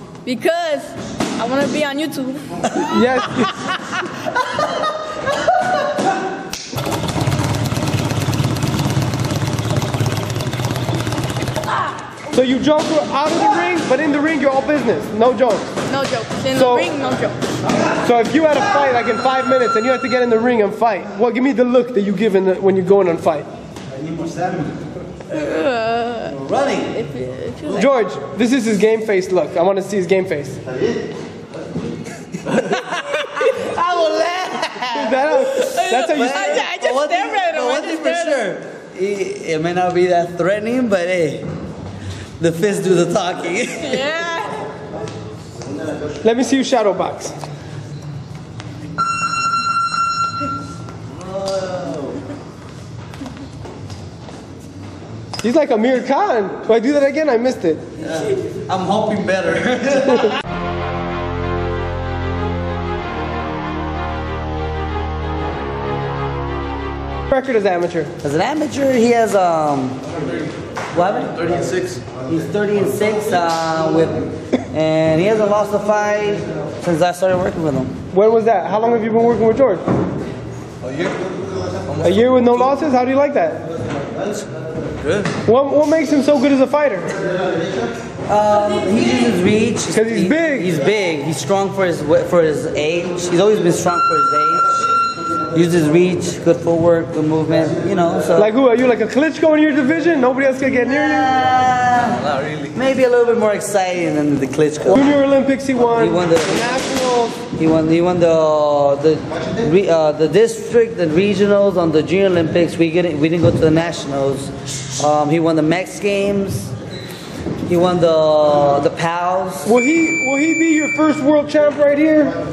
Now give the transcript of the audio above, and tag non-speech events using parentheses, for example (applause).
Because I want to be on YouTube. (laughs) Yes. (laughs) so you joke out of the ring, but in the ring you're all business, no jokes. No jokes. In So- the ring, no joke. So if you had a fight like in five minutes and you had to get in the ring and fight, well, give me the look that you give in the, when you're going on fight. Uh, Running. If you, if you like. George, this is his game face look. I want to see his game face. (laughs) I will laugh. That- that's how you. I, ju- I just stare at him. I One just thing for stare at him. sure, it, it may not be that threatening, but hey, the fists do the talking. Yeah. Let me see you shadow box. He's like Amir Khan. Do I do that again? I missed it. I'm hoping better. (laughs) Record as amateur. As an amateur, he has um, what happened? 30 and 6. He's 30 and six uh, with, and he hasn't lost a fight since I started working with him. When was that? How long have you been working with George? A year? A year with no losses? How do you like that? Good. What, what makes him so good as a fighter? Um, he uses reach 'Cause he's He- big. He's big. He's strong for his for his age. He's always been strong for his age. Uses reach, good footwork, good movement. You know, so Like who? Are you like a Klitschko in your division? Nobody else can get near you? Uh, Not really. maybe a little bit more exciting than the Klitschko. Junior Olympics he won. He won the- nationals. He won. He won the the re- uh, the district, the regionals on the Junior Olympics. We get we didn't go to the nationals. Um, he won the Mex Games. He won the the PALs. Will he will he be your first world champ right here?